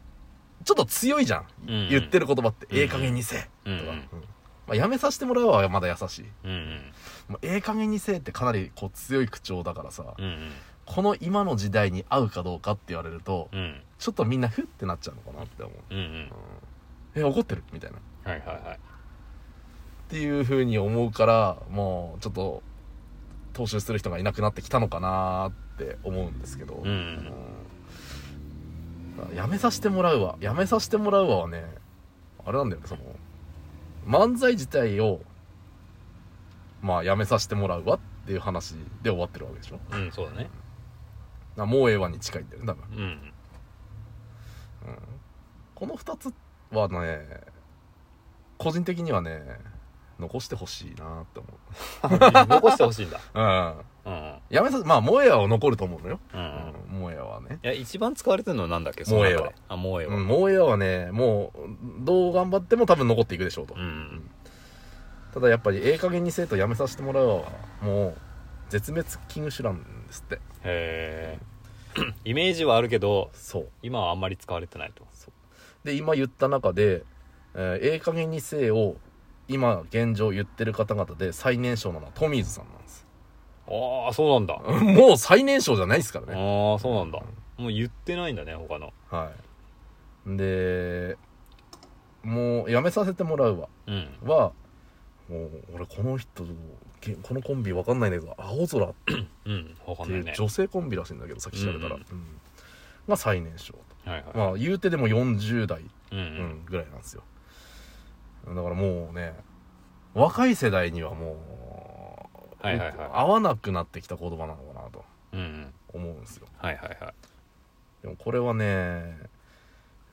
ちょっと強いじゃん、うんうん言ってる言葉って、うんうんええ加減にせえうんとか、うんまあ、やめさせてもらうはまだ優しい、うん。うんまあ、ええ加減にせえってかなりこう強い口調だからさ、うん。うんこの今の時代に合うかどうかって言われると、うん。うん。ちょっとみんなフッってなっちゃうのかなって思う、うんうん。うんえ怒ってるみたいなっはいはいはい。ていうふうに思うからもうちょっと踏襲する人がいなくなってきたのかなっって思うんですけど、うんうんやめさせてもらうわやめさせてもらうわはねあれなんだよねその漫才自体をまあやめさせてもらうわっていう話で終わってるわけでしょうんそうだねなもうええわに近いんだよね多分うんこの2つはね個人的にはね残してほしいなって思う残してほしいんだううんんやめさせまあもえあは残ると思うのよ、うん、うんうん、もえあはねいや、一番使われてるのはなんだっけもうええわその中であ、もうええわ。うん、もうええはねもうどう頑張っても多分残っていくでしょうと、うん。ただやっぱりええ加減にせえとやめさせてもらうわはもう絶滅危惧種なんですってへえ。イメージはあるけど、そう今はあんまり使われてないと。で今言った中でえーええ加減にせえを今現状言ってる方々で最年少なのはトミーズさんなんです ああ、そうなんだ。あもう最年少じゃないですからねあ、そうなんだ。もう言ってないんだね、他の。はいでもうやめさせてもらうわうん。はもう俺この人けこのコンビわかんないんだけど青空っうん。わかてんないいうね。女性コンビらしいんだけどさっき調べたら、うんうんが最年少とはいはい。まあ言うてでも40代、うんううんん。ぐらいなんですよだからもうね若い世代にはもう、はいはいはい合わなくなってきた言葉なのかなとうんうん。思うんですよはいはいはい。でもこれはね